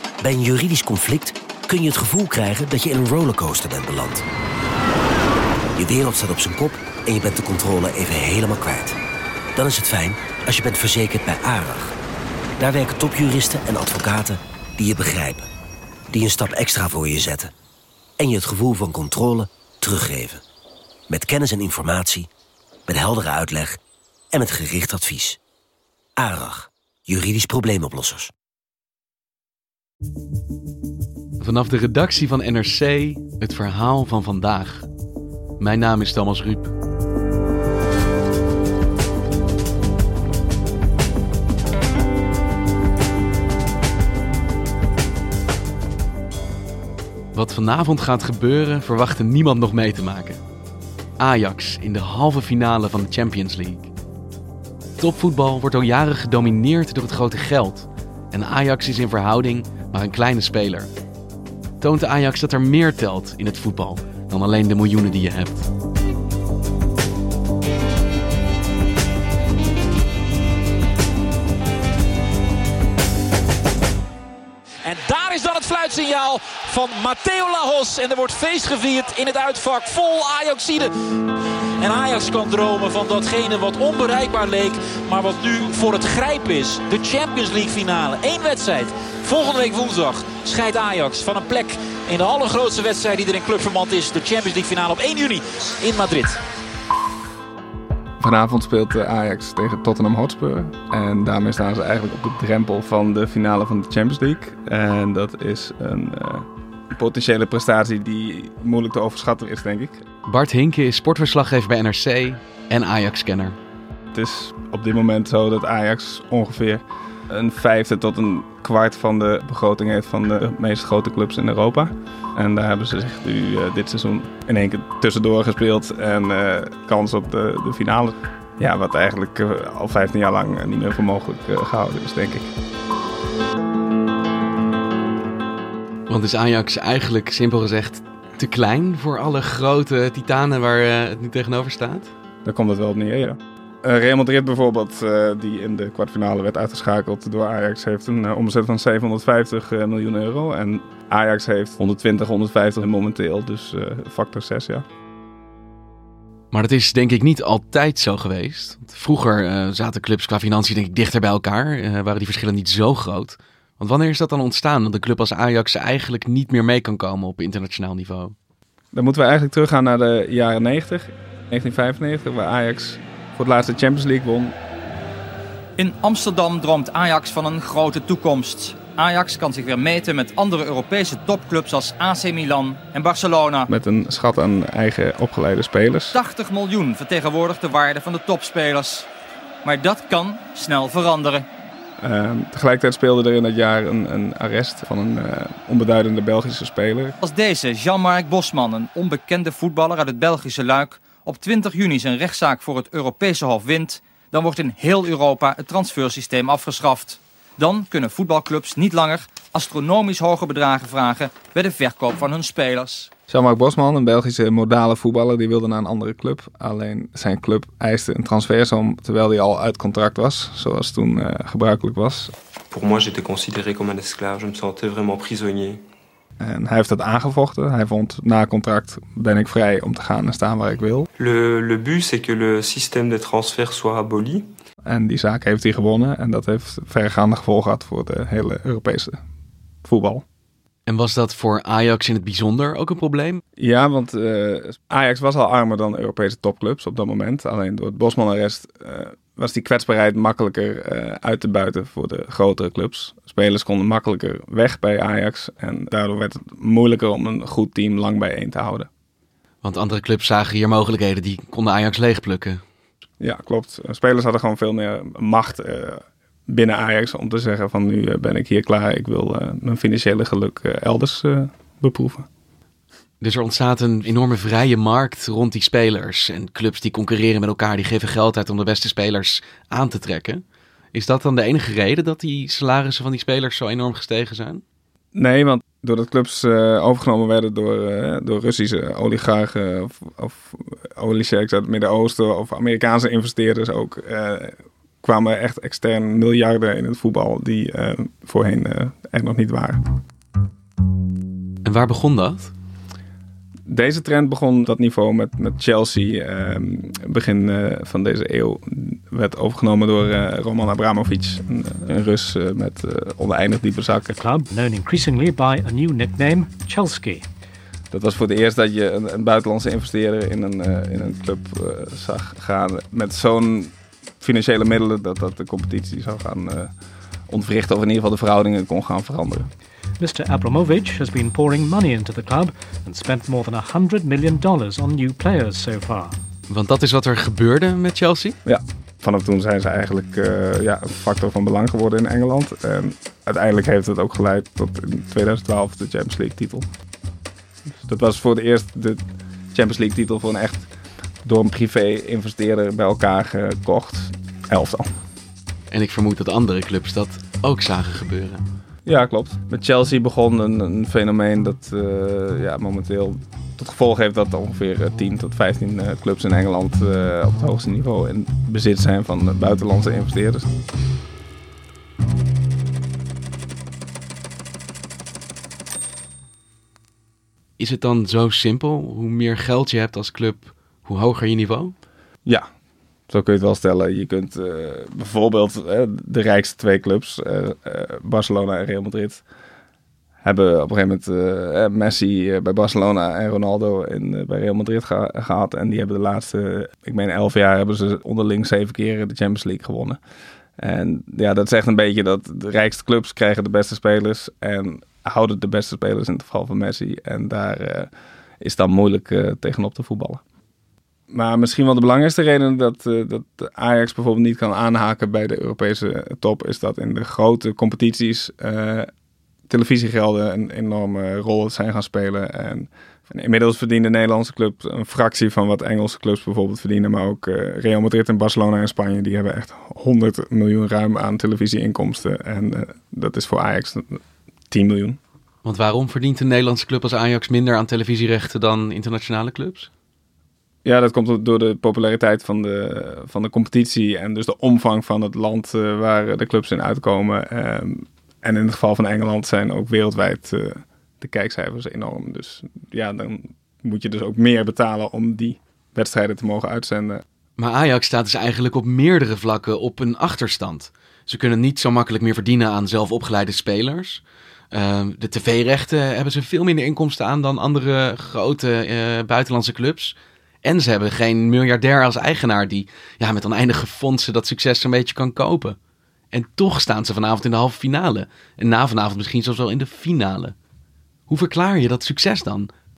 Bij een juridisch conflict kun je het gevoel krijgen dat je in een rollercoaster bent beland. Je wereld staat op zijn kop en je bent de controle even helemaal kwijt. Dan is het fijn als je bent verzekerd bij ARAG. Daar werken topjuristen en advocaten die je begrijpen. Die een stap extra voor je zetten. En je het gevoel van controle teruggeven. Met kennis en informatie, met heldere uitleg en met gericht advies. ARAG, juridisch probleemoplossers. Vanaf de redactie van NRC het verhaal van vandaag. Mijn naam is Thomas Ruip. Wat vanavond gaat gebeuren, verwachtte niemand nog mee te maken. Ajax in de halve finale van de Champions League. Topvoetbal wordt al jaren gedomineerd door het grote geld. En Ajax is in verhouding maar een kleine speler. Toont Ajax dat er meer telt in het voetbal dan alleen de miljoenen die je hebt. En daar is dan het fluitsignaal van Matteo Lajos. En er wordt feest gevierd in het uitvak vol Ajaxide. En Ajax kan dromen van datgene wat onbereikbaar leek, maar wat nu voor het grijpen is. De Champions League finale. Eén wedstrijd. Volgende week woensdag scheidt Ajax van een plek in de allergrootste wedstrijd die er in clubverband is. De Champions League finale op 1 juni in Madrid. Vanavond speelt eh, Ajax tegen Tottenham Hotspur. En daarmee staan ze eigenlijk op de drempel van de finale van de Champions League. En dat is een uh, potentiële prestatie die moeilijk te overschatten is, denk ik. Bart Hinke is sportverslaggever bij NRC en Ajax-kenner. Het is op dit moment zo dat Ajax ongeveer een vijfde tot een kwart van de begroting heeft van de meest grote clubs in Europa. En daar hebben ze zich nu uh, dit seizoen in één keer tussendoor gespeeld en uh, kans op de, de finale. Ja, wat eigenlijk uh, al 15 jaar lang niet meer voor mogelijk gehouden is, denk ik. Want is Ajax eigenlijk, simpel gezegd, te klein voor alle grote titanen waar het nu tegenover staat? Daar komt het wel op neer, ja. Uh, Real Madrid bijvoorbeeld, uh, die in de kwartfinale werd uitgeschakeld door Ajax, heeft een uh, omzet van 750 miljoen euro. En Ajax heeft 120, 150 momenteel, dus factor 6, ja. Maar dat is denk ik niet altijd zo geweest. Vroeger zaten clubs qua financiën denk ik dichter bij elkaar, waren die verschillen niet zo groot. Want wanneer is dat dan ontstaan dat een club als Ajax eigenlijk niet meer mee kan komen op internationaal niveau? Dan moeten we eigenlijk teruggaan naar de jaren 90, 1995, waar Ajax voor het laatste Champions League won. In Amsterdam droomt Ajax van een grote toekomst. Ajax kan zich weer meten met andere Europese topclubs als AC Milan en Barcelona. Met een schat aan eigen opgeleide spelers. 80 miljoen vertegenwoordigt de waarde van de topspelers. Maar dat kan snel veranderen. Uh, tegelijkertijd speelde er in dat jaar een, een arrest van een uh, onbeduidende Belgische speler. Als deze Jean-Marc Bosman, een onbekende voetballer uit het Belgische Luik, op 20 juni zijn rechtszaak voor het Europese Hof wint, dan wordt in heel Europa het transfersysteem afgeschaft. Dan kunnen voetbalclubs niet langer astronomisch hoge bedragen vragen bij de verkoop van hun spelers. Jean-Marc Bosman, een Belgische modale voetballer, die wilde naar een andere club. Alleen zijn club eiste een transfersom terwijl hij al uit contract was, zoals toen uh, gebruikelijk was. Pour moi, j'étais considéré comme un esclave. Je me sentais vraiment prisonnier. En hij heeft dat aangevochten. Hij vond na contract ben ik vrij om te gaan en staan waar ik wil. Le, le but c'est que le système de transfert soit aboli. En die zaak heeft hij gewonnen en dat heeft verregaande gevolgen gehad voor de hele Europese voetbal. En was dat voor Ajax in het bijzonder ook een probleem? Ja, want uh, Ajax was al armer dan Europese topclubs op dat moment. Alleen door het Bosman-arrest uh, was die kwetsbaarheid makkelijker uh, uit te buiten voor de grotere clubs. Spelers konden makkelijker weg bij Ajax en daardoor werd het moeilijker om een goed team lang bijeen te houden. Want andere clubs zagen hier mogelijkheden, die konden Ajax leegplukken. Ja, klopt. Spelers hadden gewoon veel meer macht binnen Ajax om te zeggen van nu ben ik hier klaar, ik wil mijn financiële geluk elders beproeven. Dus er ontstaat een enorme vrije markt rond die spelers. En clubs die concurreren met elkaar, die geven geld uit om de beste spelers aan te trekken. Is dat dan de enige reden dat die salarissen van die spelers zo enorm gestegen zijn? Nee, want doordat clubs uh, overgenomen werden door, uh, door Russische oligarchen of, of uit het Midden-Oosten of Amerikaanse investeerders ook, uh, kwamen echt extern miljarden in het voetbal die voorheen er nog niet waren. En waar begon dat? Deze trend begon dat niveau met, met Chelsea. Ehm, begin uh, van deze eeuw werd overgenomen door uh, Roman Abramovic, een, een Rus uh, met oneindig diepe zakken. Club known increasingly by a new nickname, Chelsea. Dat was voor het eerst dat je een, een buitenlandse investeerder in een, in een club zag gaan met zo'n financiële middelen dat dat de competitie zou gaan ontwrichten of in ieder geval de verhoudingen kon gaan veranderen. Mr. Abramovich has been pouring money into the club and spent more than 100 million dollars on new players so far. Want dat is wat er gebeurde met Chelsea? Ja, vanaf toen zijn ze eigenlijk uh, ja, een factor van belang geworden in Engeland. En uiteindelijk heeft het ook geleid tot in 2012 de Champions League titel. Dus dat was voor het eerst de Champions League titel voor een echt door een privé-investeerder bij elkaar gekocht elftal. En ik vermoed dat andere clubs dat ook zagen gebeuren. Ja, klopt. Met Chelsea begon een, een fenomeen dat uh, ja, momenteel tot gevolg heeft dat ongeveer 10 eh, tot 15 uh, clubs in Engeland uh, op het hoogste niveau in bezit zijn van buitenlandse investeerders. Is het dan zo simpel? Hoe meer geld je hebt als club, hoe hoger je niveau? Ja, zo kun je het wel stellen. Je kunt uh, bijvoorbeeld uh, de rijkste twee clubs, uh, Barcelona en Real Madrid, hebben op een gegeven moment Messi bij Barcelona en Ronaldo in, bij Real Madrid ge gehad. En die hebben de laatste, ik meen elf jaar, hebben ze onderling zeven keer de Champions League gewonnen. En ja, dat zegt een beetje dat de rijkste clubs krijgen de beste spelers en houden de beste spelers in het geval van Messi. En daar is dan moeilijk tegenop te voetballen. Maar misschien wel de belangrijkste reden dat, uh, dat Ajax bijvoorbeeld niet kan aanhaken bij de Europese top, is dat in de grote competities uh, televisiegelden een enorme rol zijn gaan spelen. En inmiddels verdient de Nederlandse club een fractie van wat Engelse clubs bijvoorbeeld verdienen. Maar ook uh, Real Madrid en Barcelona en Spanje, die hebben echt 100 miljoen ruim aan televisieinkomsten. En dat is voor Ajax 10 miljoen. Want waarom verdient een Nederlandse club als Ajax minder aan televisierechten dan internationale clubs? Ja, dat komt door de populariteit van de, van de competitie en dus de omvang van het land uh, waar de clubs in uitkomen. Um, en in het geval van Engeland zijn ook wereldwijd uh, de kijkcijfers enorm. Dus ja, dan moet je dus ook meer betalen om die wedstrijden te mogen uitzenden. Maar Ajax staat dus eigenlijk op meerdere vlakken op een achterstand. Ze kunnen niet zo makkelijk meer verdienen aan zelf opgeleide spelers. Uh, de tv-rechten hebben ze veel minder inkomsten aan dan andere grote uh, buitenlandse clubs. En ze hebben geen miljardair als eigenaar die ja, met oneindige fondsen dat succes een beetje kan kopen. En toch staan ze vanavond in de halve finale. En na vanavond misschien zelfs wel in de finale. Hoe verklaar je dat succes dan?